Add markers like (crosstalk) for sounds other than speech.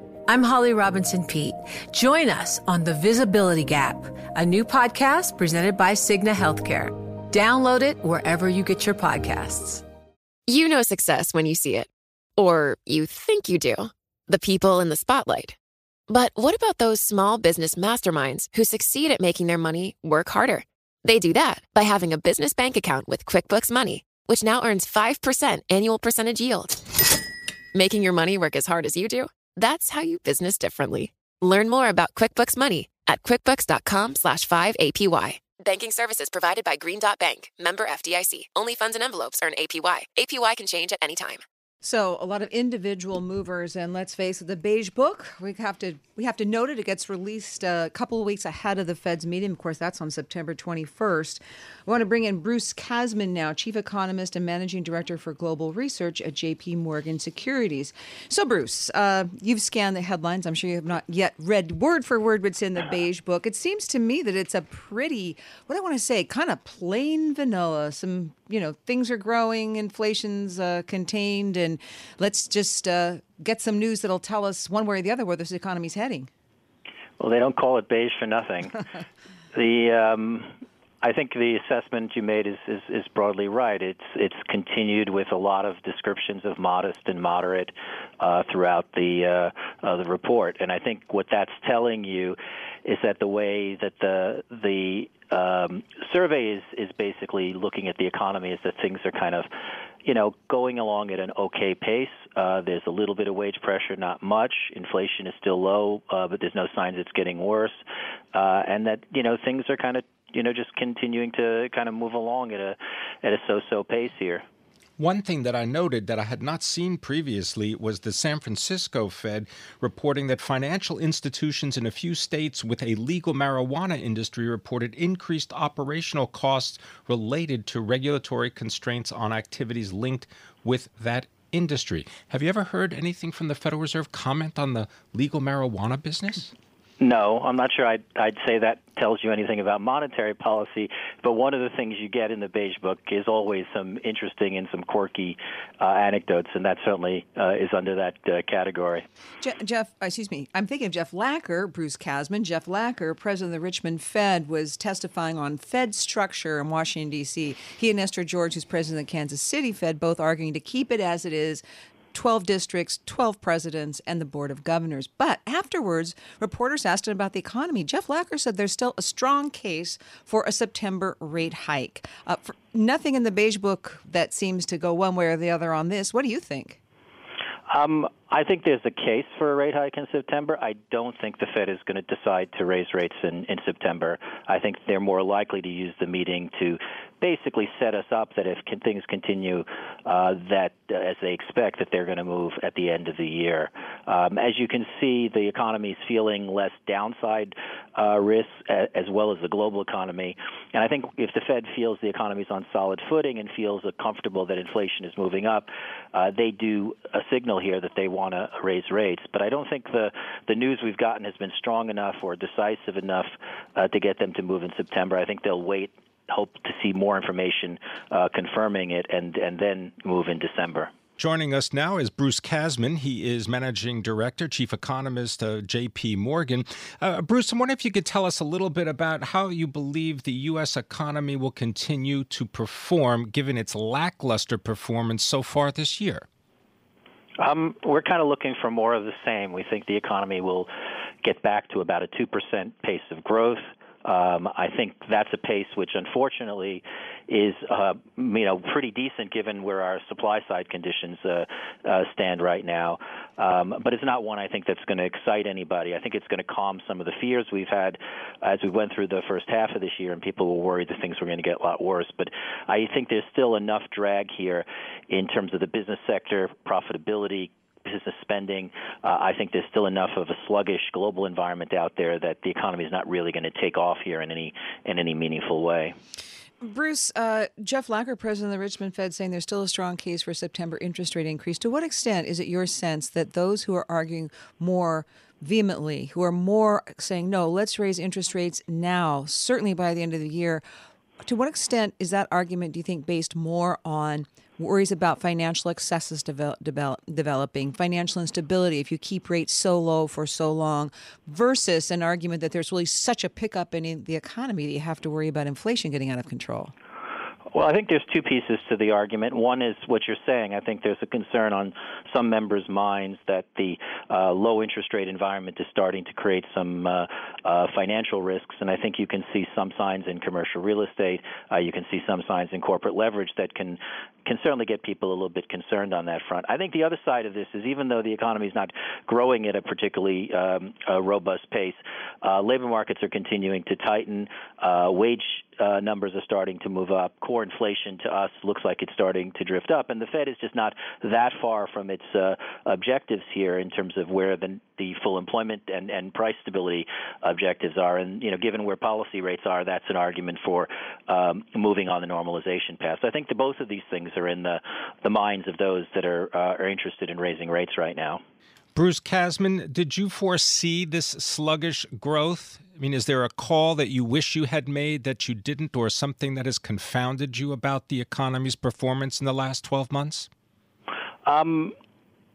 I'm Holly Robinson Peete. Join us on The Visibility Gap, a new podcast presented by Cigna Healthcare. Download it wherever you get your podcasts. You know success when you see it, or you think you do the people in the spotlight. But what about those small business masterminds who succeed at making their money work harder? They do that by having a business bank account with QuickBooks Money which now earns 5% annual percentage yield. Making your money work as hard as you do? That's how you business differently. Learn more about QuickBooks Money at quickbooks.com slash 5APY. Banking services provided by Green Dot Bank, member FDIC. Only funds and envelopes earn APY. APY can change at any time. So a lot of individual movers, and let's face it, the beige book. We have to we have to note it. It gets released a couple of weeks ahead of the Fed's meeting. Of course, that's on September 21st. I want to bring in Bruce Kasman now, chief economist and managing director for global research at J.P. Morgan Securities. So, Bruce, uh, you've scanned the headlines. I'm sure you have not yet read word for word what's in the beige book. It seems to me that it's a pretty, what I want to say, kind of plain vanilla. Some you know things are growing, inflation's uh, contained, and let's just uh, get some news that'll tell us one way or the other where this economy's heading. Well, they don't call it beige for nothing. (laughs) the um, I think the assessment you made is, is, is, broadly right. It's it's continued with a lot of descriptions of modest and moderate uh, throughout the uh, uh, the report, and I think what that's telling you is that the way that the the um, survey is is basically looking at the economy is that things are kind of you know, going along at an okay pace. Uh, there's a little bit of wage pressure, not much. Inflation is still low, uh, but there's no signs it's getting worse. Uh, and that, you know, things are kind of, you know, just continuing to kind of move along at a at a so-so pace here. One thing that I noted that I had not seen previously was the San Francisco Fed reporting that financial institutions in a few states with a legal marijuana industry reported increased operational costs related to regulatory constraints on activities linked with that industry. Have you ever heard anything from the Federal Reserve comment on the legal marijuana business? No, I'm not sure I'd, I'd say that tells you anything about monetary policy. But one of the things you get in the Beige Book is always some interesting and some quirky uh, anecdotes, and that certainly uh, is under that uh, category. Je- Jeff, uh, excuse me, I'm thinking of Jeff Lacker, Bruce Kasman. Jeff Lacker, president of the Richmond Fed, was testifying on Fed structure in Washington, D.C. He and Esther George, who's president of the Kansas City Fed, both arguing to keep it as it is, 12 districts, 12 presidents, and the Board of Governors. But afterwards, reporters asked him about the economy. Jeff Lacker said there's still a strong case for a September rate hike. Uh, nothing in the Beige Book that seems to go one way or the other on this. What do you think? Um, I think there's a case for a rate hike in September. I don't think the Fed is going to decide to raise rates in, in September. I think they're more likely to use the meeting to basically set us up that if can, things continue uh, that uh, as they expect that they're going to move at the end of the year. Um, as you can see, the economy is feeling less downside uh, risks as well as the global economy. And I think if the Fed feels the economy is on solid footing and feels comfortable that inflation is moving up, uh, they do a signal here that they want to raise rates. But I don't think the the news we've gotten has been strong enough or decisive enough uh, to get them to move in September. I think they'll wait hope to see more information uh, confirming it and, and then move in December. Joining us now is Bruce Kasman. He is Managing Director, Chief Economist of JP Morgan. Uh, Bruce, I wonder if you could tell us a little bit about how you believe the U.S. economy will continue to perform given its lackluster performance so far this year. Um, we're kind of looking for more of the same. We think the economy will get back to about a 2% pace of growth. Um, I think that's a pace which, unfortunately, is uh, you know pretty decent given where our supply side conditions uh, uh, stand right now. Um, but it's not one I think that's going to excite anybody. I think it's going to calm some of the fears we've had as we went through the first half of this year, and people were worried that things were going to get a lot worse. But I think there's still enough drag here in terms of the business sector profitability business spending. Uh, I think there's still enough of a sluggish global environment out there that the economy is not really going to take off here in any in any meaningful way. Bruce, uh, Jeff Lacker, president of the Richmond Fed, saying there's still a strong case for September interest rate increase. To what extent is it your sense that those who are arguing more vehemently, who are more saying, no, let's raise interest rates now, certainly by the end of the year, to what extent is that argument, do you think, based more on worries about financial excesses develop, develop, developing, financial instability if you keep rates so low for so long, versus an argument that there's really such a pickup in the economy that you have to worry about inflation getting out of control? Well, I think there's two pieces to the argument. One is what you're saying. I think there's a concern on some members' minds that the uh, low interest rate environment is starting to create some uh, uh, financial risks, and I think you can see some signs in commercial real estate. Uh, you can see some signs in corporate leverage that can can certainly get people a little bit concerned on that front. I think the other side of this is even though the economy is not growing at a particularly um, robust pace, uh, labor markets are continuing to tighten. Uh, wage uh, numbers are starting to move up. Core inflation to us looks like it's starting to drift up, and the Fed is just not that far from its uh, objectives here in terms of where the the full employment and, and price stability objectives are. And you know, given where policy rates are, that's an argument for um, moving on the normalization path. So I think the, both of these things are in the the minds of those that are uh, are interested in raising rates right now. Bruce Kasman, did you foresee this sluggish growth? I mean, is there a call that you wish you had made that you didn't, or something that has confounded you about the economy's performance in the last 12 months? Um,